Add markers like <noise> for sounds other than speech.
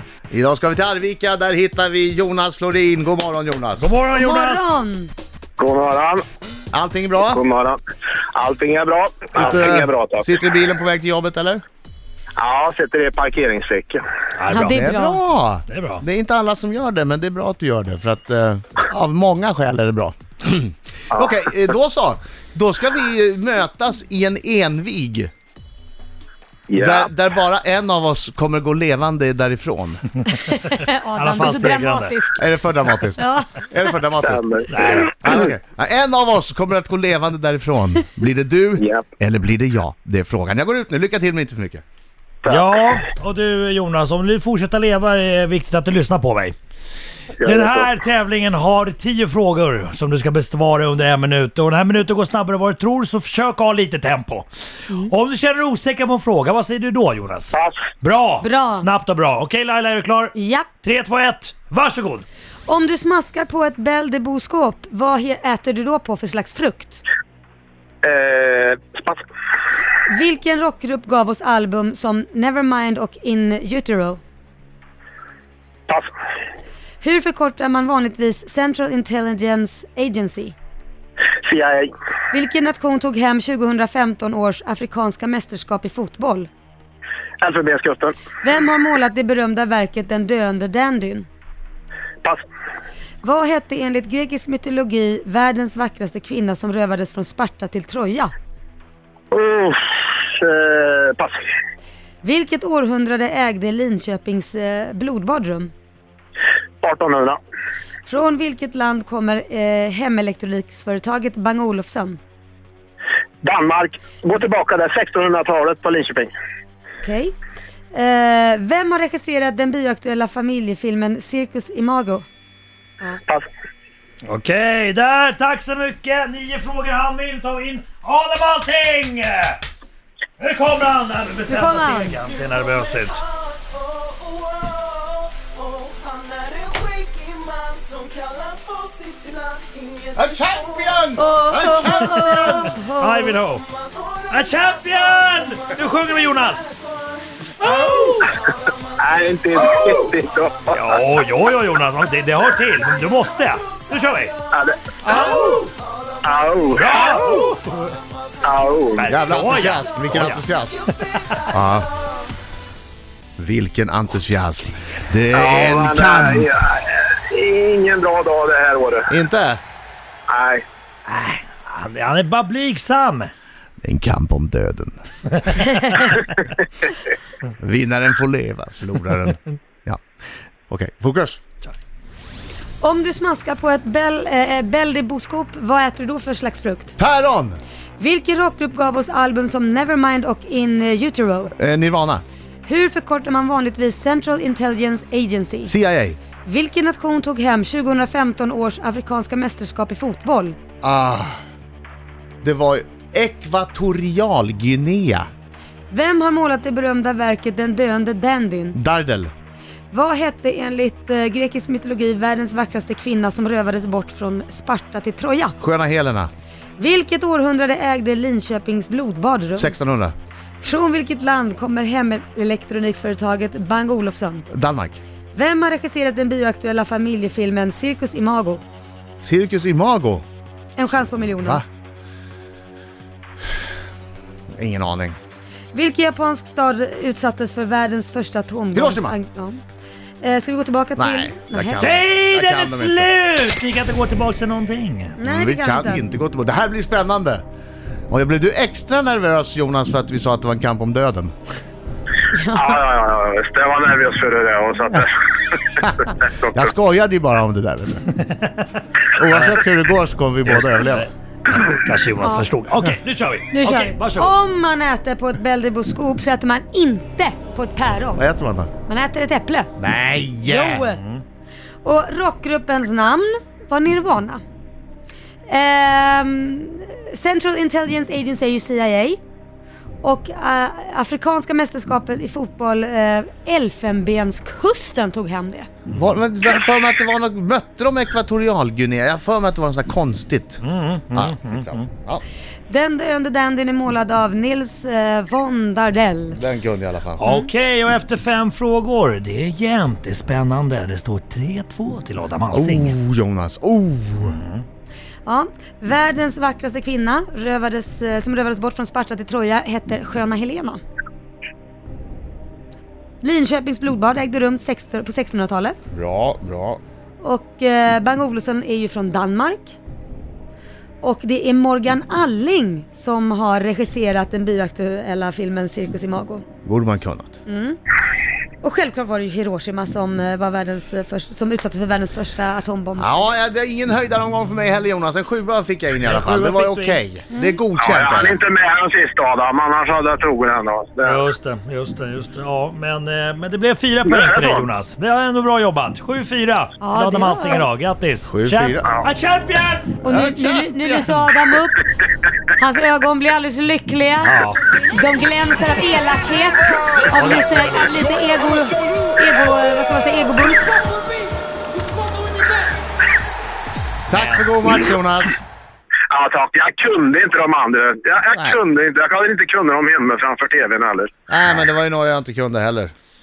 Idag ska vi till Arvika, där hittar vi Jonas Florin. God morgon Jonas! God morgon God Jonas! morgon! God morgon. Allting bra? God morgon. Allting är bra. Allting Ute- är bra, tack. Sitter du i bilen på väg till jobbet eller? Ja, sitter i parkeringsfickan. Ja, det är bra. bra! Det är bra. Det är inte alla som gör det, men det är bra att du gör det för att eh, av många skäl är det bra. Okej, eh, då så. Då ska vi eh, mötas i en envig. Ja. Där, där bara en av oss kommer gå levande därifrån. Adam, du är fall så segrande. dramatisk. Är det för dramatiskt? Ja. Är det för dramatiskt? Stämmer. Mm. Ja, Ah, okej. Ja, En av oss kommer att gå levande därifrån. Blir det du Ja. eller blir det jag? Det är frågan. Jag går ut nu. Lycka till men inte för mycket. Ja, och du Jonas, om du fortsätter leva är det viktigt att du lyssnar på mig. Ja, Den det är så. här tävlingen har 10 frågor som du ska besvara under en minut. Och den här minuten går snabbare än vad du tror, så försök ha lite tempo. Om du känner dig osäker på en fråga, vad säger du då Jonas? Pass. Bra! Bra. Snabbt och bra. Okej Laila, är du klar? Japp. 3, 2, 1, varsågod! Om du smaskar på ett Belle-de-Boskop, vad he- äter du då på för slags frukt? Eh, pass. Vilken rockgrupp gav oss album som Nevermind och In Utero? Pass. Hur förkortar man vanligtvis Central Intelligence Agency? CIA. Vilken nation tog hem 2015 års afrikanska mästerskap i fotboll? Elfenbenskusten. Vem har målat det berömda verket Den döende dandyn? Pass. Vad hette enligt grekisk mytologi världens vackraste kvinna som rövades från Sparta till Troja? Uff. Eh, pass. Vilket århundrade ägde Linköpings eh, blodbadrum? 1800. Från vilket land kommer eh, hemelektroniksföretaget Bang Olufsen? Danmark. Gå tillbaka där, 1600-talet på Linköping. Okej. Eh, vem har regisserat den bioaktuella familjefilmen Circus Imago? Pass. Okej, där! Tack så mycket! Nio frågor hann vi inte ta in. Adam Alsing! Nu kommer han här med Nu kommer bestämda han. steg. Han ser nervös ut. Han är en skäggig man som kallas på sitt namn Inget A champion! Ivanhoe. A champion! <laughs> Nu sjunger vi Jonas! Nej, inte riktigt. Ja, ja, ja Jonas. Det, det hör till. Men du måste. Nu kör vi! Ja, det- Au! Bra! <laughs> Au! Jävla Såja. entusiasm, vilken Såja. entusiasm. ja. Vilken entusiasm. Det är Ja, en men, kamp. eh, ja, Ingen bra dag det här året. Inte? Nej. Han, han är bara blygsam. En kamp om <laughs> döden. Vinnaren får leva, <laughs> förloraren. Ja. Okej, fokus. Om du smaskar på ett bell, eh, bell de boskop, vad äter du då för slags frukt? Päron! Vilken rockgrupp gav oss album som Nevermind och In Utero? Eh, Nirvana. Hur förkortar man vanligtvis Central Intelligence Agency? CIA. Vilken nation tog hem 2015 års afrikanska mästerskap i fotboll? Ah. Det var Ekvatorialguinea. Vem har målat det berömda verket Den döende dandyn? Dardel. Vad hette enligt eh, grekisk mytologi världens vackraste kvinna som rövades bort från Sparta till Troja? Sköna Helena. Vilket århundrade ägde Linköpings blodbadrum? 1600. Från vilket land kommer hemelektroniksföretaget Bang Olufsen? Danmark. Vem har regisserat den bioaktuella familjefilmen Cirkus Imago? Cirkus Imago. En chans på miljonen. Va? Ingen aning. Vilken japansk stad utsattes för världens första atombomb? Hiroshima. Ja. Eh, ska vi gå tillbaka till... Nej, jag Nähä. kan. Jag Tiden kan är dem inte. slut! Ni kan inte gå tillbaka till någonting. Nej, Mm, vi det kan vi kan inte. inte gå tillbaka. Det här blir spännande. Och jag blev du extra nervös Jonas för att vi sa att det var en kamp om döden? Ja, ja, ja, ja. visst. Jag var nervös för det där. Och så att Jag skojade ju bara om det där. vet du. <laughs> Oavsett hur det går så kommer vi båda överleva. Kanske Jonas förstod. Okej, nu kör vi. Nu kör Okej, vi. varsågod. Om man äter på ett Belderboskop så äter man inte på ett päron. Vad äter man då? Man äter ett äpple. Nej! Mm. Jo! Och rockgruppens namn var Nirvana. Ehm, Central Intelligence Agency är ju CIA. Och eh, Afrikanska mästerskapen i fotboll, eh, Elfenbenskusten tog hem det. Var, men, jag har för mig att det var något, Mm, mötte de Ekvatorialguinea? Jag har för mig att det var något sånt här konstigt. Ja, liksom. ja. Den döende dandyn är målad av Nils eh, von Dardell. Den kunde jag i alla fall. Okej, och efter fem frågor. Det är jämnt, det är spännande. Det står 3-2 till Adam Alsing. Oh, Jonas. Oh! Ja. Världens vackraste kvinna rövades, eh, som rövades bort från Sparta till Troja hette Sköna Helena. Linköpings blodbad ägde rum 16 på 1600-talet. Bra, bra. Och eh, Bang Olufsen är ju från Danmark. Och det är Morgan Alling som har regisserat den bioaktuella filmen Cirkus Imago. borde man kunnat. Och självklart var det ju Hiroshima som, eh, var världens eh, först, som utsattes för världens första atombomb. Ja, ja, det är ingen höjdaromgång för mig heller Jonas. En sjua fick jag in i alla En fall. sjua Det var ju fick du in. Mm. okej. Det är Ja, godkänt. jag hann eller? inte med den sista Adam, annars hade jag trogen ändå. Det, Just det, just det, just det. Ja, men, eh, men det blev fyra poäng till dig Jonas. Det är ändå bra jobbat. 7-4 till det Adam var- Alsing idag. Grattis! 7-4. Champ- Ja. Ah, Champion! Och nu, nu, nu lyser Adam upp. Hans ögon blir alldeles lyckliga. Ja. De glänser av elakhet, av lite, av lite ego, ego, vad ska man säga, egoboost. Tack för god match Jonas. ja, tack. Jag kunde inte de andra. Jag, jag Nej. kunde inte. Jag hade inte kunnat dem hemma framför tvn heller. Nej, men det var ju några jag inte kunde heller.